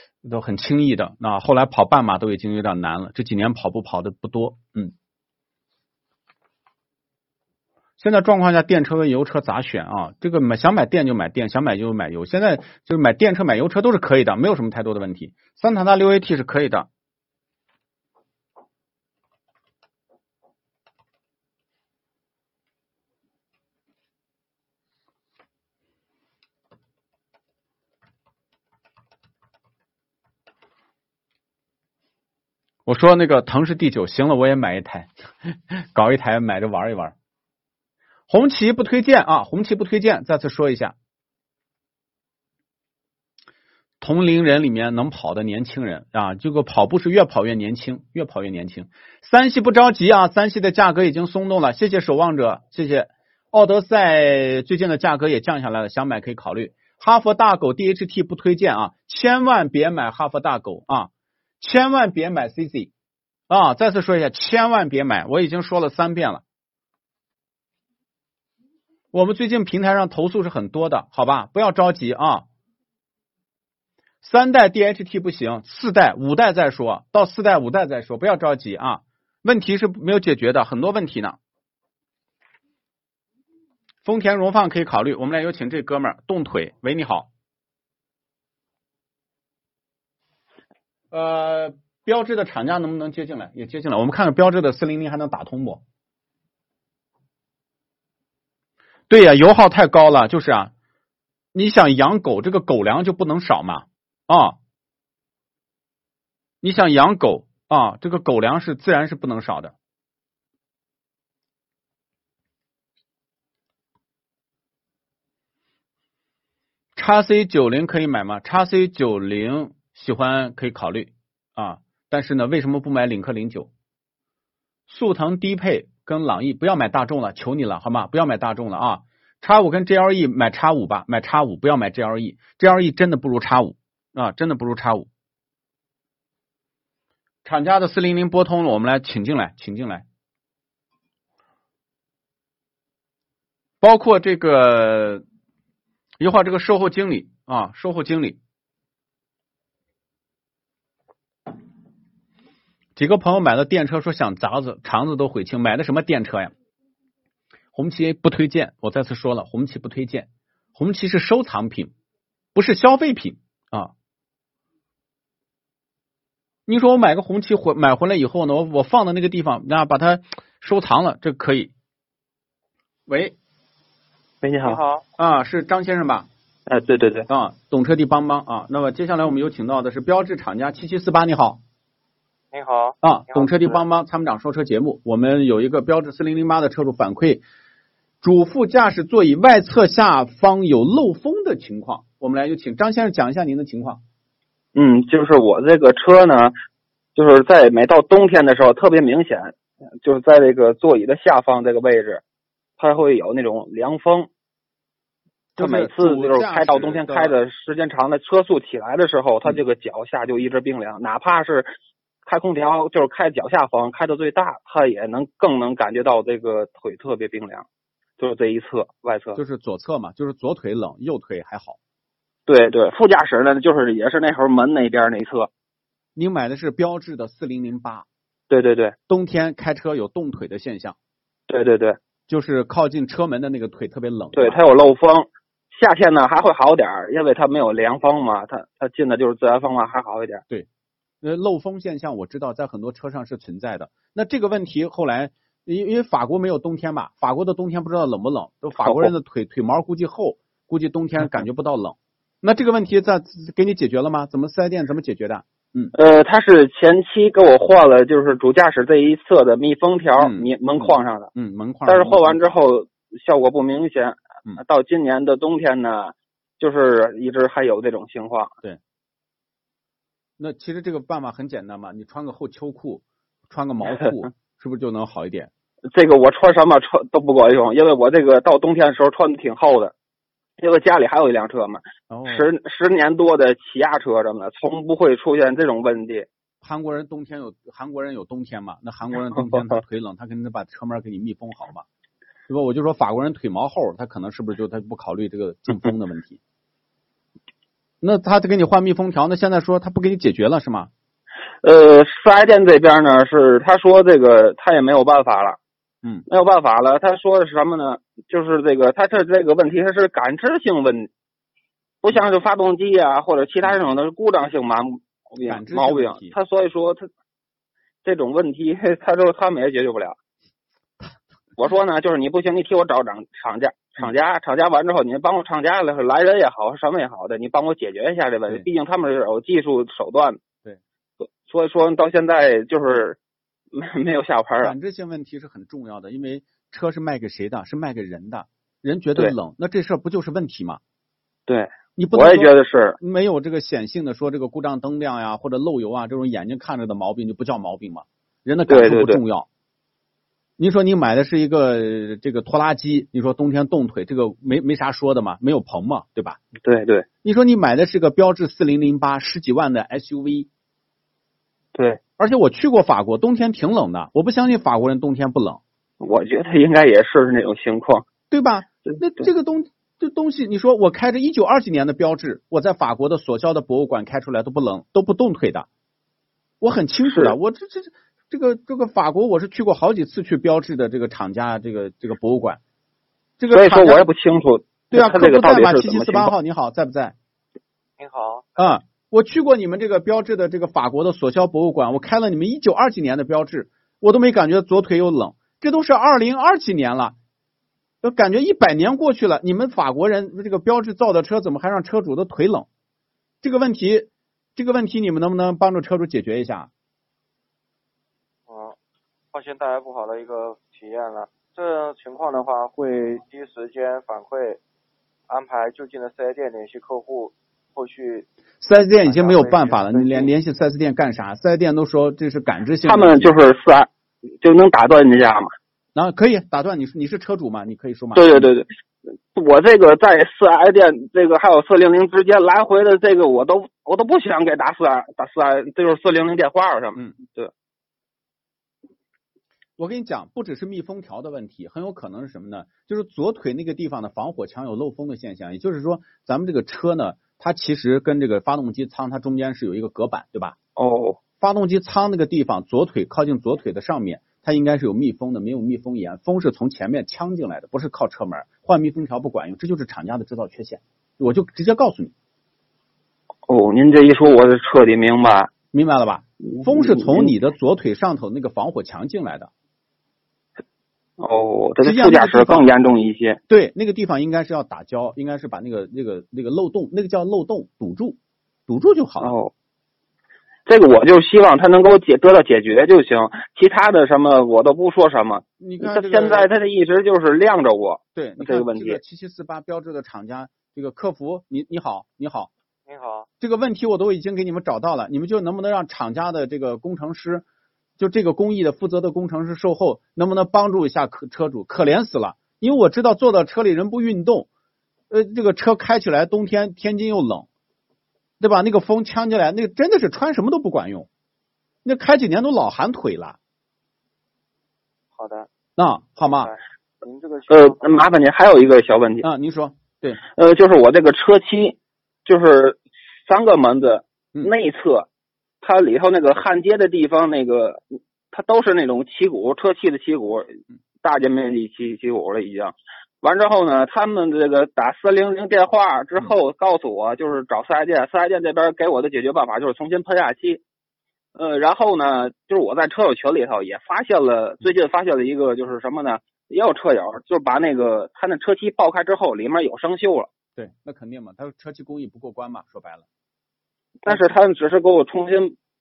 都很轻易的。那后来跑半马都已经有点难了。这几年跑步跑的不多，嗯。现在状况下，电车跟油车咋选啊？这个买想买电就买电，想买油买油。现在就是买电车买油车都是可以的，没有什么太多的问题。桑塔纳六 AT 是可以的。我说那个腾是第九，行了，我也买一台，搞一台买着玩一玩。红旗不推荐啊，红旗不推荐。再次说一下，同龄人里面能跑的年轻人啊，这个跑步是越跑越年轻，越跑越年轻。三系不着急啊，三系的价格已经松动了。谢谢守望者，谢谢奥德赛最近的价格也降下来了，想买可以考虑。哈佛大狗 DHT 不推荐啊，千万别买哈佛大狗啊，千万别买 CC 啊。再次说一下，千万别买，我已经说了三遍了。我们最近平台上投诉是很多的，好吧，不要着急啊。三代 DHT 不行，四代、五代再说到四代、五代再说，不要着急啊。问题是没有解决的，很多问题呢。丰田荣放可以考虑，我们来有请这哥们儿动腿。喂，你好。呃，标志的厂家能不能接进来？也接进来，我们看看标志的四零零还能打通不？对呀，油耗太高了，就是啊，你想养狗，这个狗粮就不能少嘛啊！你想养狗啊，这个狗粮是自然是不能少的。叉 C 九零可以买吗？叉 C 九零喜欢可以考虑啊，但是呢，为什么不买领克零九？速腾低配。跟朗逸不要买大众了，求你了，好吗？不要买大众了啊！叉五跟 GLE 买叉五吧，买叉五，不要买 GLE，GLE 真的不如叉五啊，真的不如叉五。厂家的四零零拨通了，我们来请进来，请进来。包括这个一会儿这个售后经理啊，售后经理。几个朋友买了电车，说想砸子肠子都悔青。买的什么电车呀？红旗不推荐。我再次说了，红旗不推荐。红旗是收藏品，不是消费品啊。你说我买个红旗回买回来以后呢，我我放到那个地方，那把它收藏了，这可以。喂，喂，你好，你好啊，是张先生吧？哎，对对对，啊，懂车帝帮帮啊。那么接下来我们有请到的是标志厂家七七四八，你好。你好啊，懂车帝帮帮参谋长说车节目，我们有一个标致四零零八的车主反馈，主副驾驶座椅外侧下方有漏风的情况，我们来就请张先生讲一下您的情况。嗯，就是我这个车呢，就是在每到冬天的时候特别明显，就是在这个座椅的下方这个位置，它会有那种凉风。它每次就是开到冬天开的时间长的车速起来的时候，它这个脚下就一直冰凉，哪怕是。开空调就是开脚下方开到最大，它也能更能感觉到这个腿特别冰凉，就是这一侧外侧，就是左侧嘛，就是左腿冷，右腿还好。对对，副驾驶呢，就是也是那会儿门那边那一侧。您买的是标致的四零零八。对对对，冬天开车有冻腿的现象。对对对，就是靠近车门的那个腿特别冷。对，它有漏风。夏天呢还会好点儿，因为它没有凉风嘛，它它进的就是自然风嘛，还好一点。对，呃，漏风现象我知道在很多车上是存在的。那这个问题后来，因因为法国没有冬天吧？法国的冬天不知道冷不冷？都法国人的腿腿毛估计厚，估计冬天感觉不到冷。那这个问题在给你解决了吗？怎么四 S 店怎么解决的？嗯，呃，他是前期给我换了，就是主驾驶这一侧的密封条，门门框上的。嗯，门框。但是换完之后效果不明显。嗯，到今年的冬天呢，就是一直还有这种情况。对。那其实这个办法很简单嘛，你穿个厚秋裤，穿个毛裤，是不是就能好一点？这个我穿什么穿都不管用，因为我这个到冬天的时候穿的挺厚的。因为家里还有一辆车嘛，十十年多的起亚车什么的，从不会出现这种问题。韩国人冬天有韩国人有冬天嘛？那韩国人冬天他腿冷，他肯定得把车门给你密封好嘛，是吧？我就说法国人腿毛厚，他可能是不是就他不考虑这个进风的问题？那他给你换密封条，那现在说他不给你解决了是吗？呃，四 S 店这边呢是他说这个他也没有办法了。嗯，没有办法了。他说的是什么呢？就是这个，他这这个问题，他是感知性问，不像是发动机啊或者其他这种的故障性毛病毛病。他所以说他这种问题，他说他们也解决不了。我说呢，就是你不行，你替我找厂厂家，厂家厂家完之后，你帮我厂家来来人也好，什么也好的，你帮我解决一下这问题。毕竟他们是有技术手段。对，所以说到现在就是。没没有下盘感知性问题是很重要的，因为车是卖给谁的？是卖给人的，人觉得冷，那这事儿不就是问题吗？对，你不我也觉得是没有这个显性的说这个故障灯亮呀，或者漏油啊这种眼睛看着的毛病就不叫毛病吗？人的感受不重要。你说你买的是一个这个拖拉机，你说冬天冻腿，这个没没啥说的嘛，没有棚嘛，对吧？对对。你说你买的是个标致四零零八十几万的 SUV。对，而且我去过法国，冬天挺冷的。我不相信法国人冬天不冷。我觉得应该也是那种情况，对吧？那这个东这东西，你说我开着一九二几年的标志，我在法国的索肖的博物馆开出来都不冷，都不冻腿的。我很清楚的，我这这这这个这个法国，我是去过好几次去标志的这个厂家这个这个博物馆。这个所以说我也不清楚。对啊，客服代码？七七四八号，你好，在不在？你好。嗯。我去过你们这个标志的这个法国的索肖博物馆，我开了你们一九二几年的标志，我都没感觉左腿有冷，这都是二零二几年了，我感觉一百年过去了，你们法国人这个标志造的车怎么还让车主的腿冷？这个问题，这个问题你们能不能帮助车主解决一下？嗯，放心带来不好的一个体验了。这情况的话，会第一时间反馈，安排就近的四 S 店联系客户。后续四 S 店已经没有办法了，你联联系四 S 店干啥？四 S 店都说这是感知性。他们就是四 S 就能打断人家嘛？那可以打断你，你是车主嘛？你可以说嘛？对对对对，我这个在四 S 店这个还有四零零之间来回的这个我都我都不想给打四 S 打四 S，就是四零零电话上。嗯，对。我跟你讲，不只是密封条的问题，很有可能是什么呢？就是左腿那个地方的防火墙有漏风的现象。也就是说，咱们这个车呢。它其实跟这个发动机舱，它中间是有一个隔板，对吧？哦，发动机舱那个地方，左腿靠近左腿的上面，它应该是有密封的，没有密封严，风是从前面呛进来的，不是靠车门换密封条不管用，这就是厂家的制造缺陷。我就直接告诉你。哦，您这一说，我是彻底明白，明白了吧？风是从你的左腿上头那个防火墙进来的。哦，这个副驾驶更严重一些。对，那个地方应该是要打胶，应该是把那个那个那个漏洞，那个叫漏洞堵住，堵住就好了。哦，这个我就希望他能给我解得到解决就行，其他的什么我都不说什么。你看，现在他这一直就是晾着我。对，这个问题。七七四八标志的厂家，这个客服，你你好，你好，你好，这个问题我都已经给你们找到了，你们就能不能让厂家的这个工程师？就这个工艺的负责的工程师售后，能不能帮助一下客车主？可怜死了，因为我知道坐到车里人不运动，呃，这个车开起来冬天天津又冷，对吧？那个风呛进来，那个真的是穿什么都不管用。那开几年都老寒腿了。好的。那好吗？您这个呃，麻烦您还有一个小问题啊，您说对，呃，就是我这个车漆，就是三个门子内侧，它里头那个焊接的地方，那个它都是那种漆鼓，车漆的漆鼓，大件面积漆漆鼓了已经。完之后呢，他们这个打四零零电话之后告诉我，就是找四 S 店，四 S 店这边给我的解决办法就是重新喷下漆。呃，然后呢，就是我在车友群里头也发现了，最近发现了一个，就是什么呢？也有车友就把那个他那车漆爆开之后，里面有生锈了。对，那肯定嘛，他车漆工艺不过关嘛，说白了。但是他只是给我重新